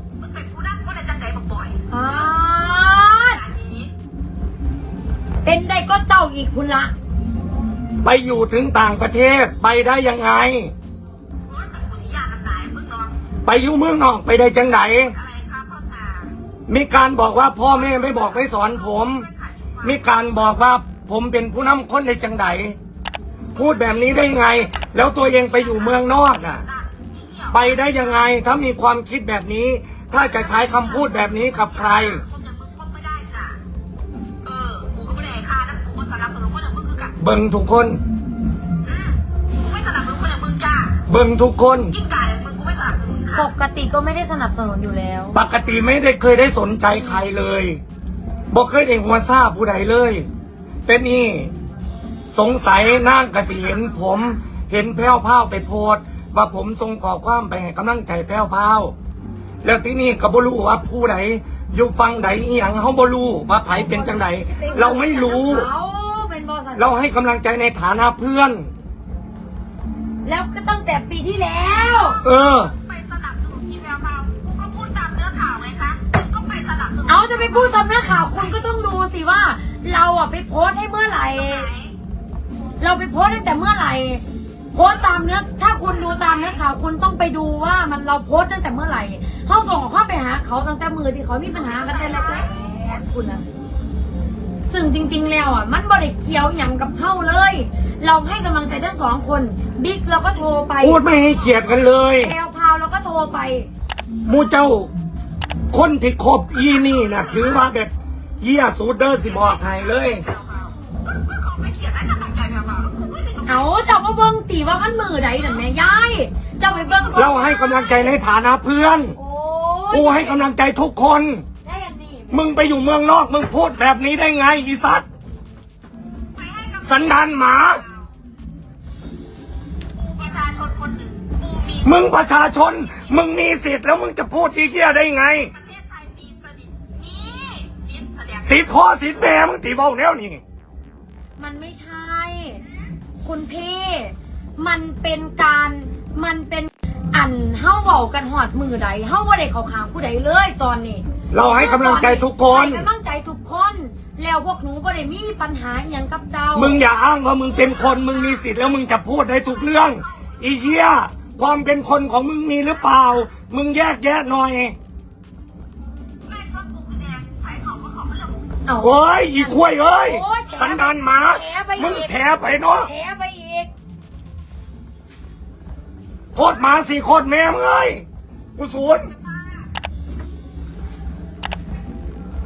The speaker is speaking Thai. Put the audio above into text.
มึงเป็นผู้นำคนในจังใจบอกบ่อยอ่าอันนี้เป็นได้ก็เจ้าอีกคุณละไปอยู่ถึงต่างประเทศไปได้ยังไงเมื่อมันกูสิยาน้ำลายมึงนอนไปอยู่เมืองนอกไปได้จังไหน มีการบอกว่าพ่อแม่ไม่บอกไม่สอนผม มีการบอกว่าผมเป็นผู้นำคนในจังไดพูดแบบนี้ได้ไง แล้วตัวเองไปอยู่เมืองนอกน่ะ ไปได้ยังไงถ้ามีความคิดแบบนี้ ถ้าจะใช้คำพูดแบบนี้กับใครคนอย่างมึงคงไม่ได้จ้ะเออกูก็ไม่ได้ค่านะกูก็สนับสนุนคนอย่างมึงคือกันเบิ่งทุกคนอืมกูไม่สนับสนุนคนอย่างมึงจ้าเบิ่งทุกคนยิ่งกายอย่างมึงกู ปกติก็ไม่ได้สนับสนุนอยู่แล้ว ปกติไม่ได้เคยได้สนใจใครเลยบอกเคยได้หัวซาผู้ใดเลย แต่นี่สงสัยนางกสิเห็นผมเห็นแพ้วพราวไปโพสต์ว่าผมส่งขอความไปให้กำลังใจแพ้วพราวแล้วที่นี่ก็บ่รู้ว่าผู้ใดอยู่ฟังใดอีหยังเขาบ่รู้ว่าไผเป็นจังใดเราไม่รู้เขาเป็นบอสเราให้กำลังใจในฐานะเพื่อน แล้วก็ตั้งแต่ปีที่แล้ว เออ เมากูก็พูดตามเนื้อข่าวไงคะมึงก็ไปสนับสนุนเอาจะไปพูดตามเนื้อข่าวคุณก็ต้องดูสิว่า เราอะไปโพสต์ให้เมื่อไหร่ไหนเราไปโพสต์ตั้งแต่เมื่อไหร่ โพสต์ตามเนื้อ ถ้าคุณดูตามเนื้อข่าวคุณต้องไปดูว่ามันเราโพสต์ตั้งแต่เมื่อไหร่เขาส่งข้อความไปหาเขาตั้งแต่มือที่เขามีปัญหากันแต่แรกๆคุณนะซึ่งจริง ๆ แล้วอะมันบ่ได้เกี่ยวอย่างกับเฮาเลย เราให้กำลังใจทั้งสองคน บิ๊กเราก็โทรไป พูดไม่ให้เกียรติกันเลยแอลพาวเราก็โทรไป หมูเจ้า คนที่คบอีนี่นะถือว่าแบบเยี่ยสูดเดอร์สิบอกให้เลยแววเมาก็ก็เขาไม่เขียนให้กำลังใจแววเมาแล้วกูไม่ได้ต้องเอาเจ้ามาเบิ้งตีว่ามันมือใดหนึ่งแม่ยายเจ้าไปเบิ้งก่อนเราให้กำลังใจในฐานะเพื่อน โอ้กูให้กำลังใจทุกคน ได้อันนี้มึงไปอยู่เมืองนอก มึงพูดแบบนี้ได้ไงอีสัตว์ไปให้กำลังใจสันดานหมา มีมึงประชาชน มึงมีสิทธิ์แล้วมึงจะพูดที่เกียได้ไง ประเทศไทยมีสนิทมีสิทธิ์แสดงสิทธิ์พ่อสิทธิ์แม่มึงตีเบาแล้วนี่ มันไม่ใช่ คุณพี่ มันเป็นการมันเป็นอันเฮ้าเบากันหอดมือใดเฮ้าว่าได้เขาขางผู้ใดเลยตอนนี้เราให้กำลังใจทุกคน ให้กำลังใจทุกคน แล้วพวกหนูก็ได้มีปัญหาอหย่างกับเจ้ามึงอย่าอ้างว่ามึงเป็นคน มึงมีสิทธิ์แล้วมึงจะพูดได้ทุกเรื่อง อีเหี้ย ความเป็นคนของมึงมีหรือเปล่า มึงแยกแยะหน่อยแม่ชอบกูแชร์ขายของก็ของมันเรื่องของกูเอาโอ้ยอีควายเอ้ยโอ้ยสันดานหมาแถไปอีก มึงแถไปเนาะแถไปอีก โคตรหมาสี่โคตรแม่มึงเอ้ยกูศูนย์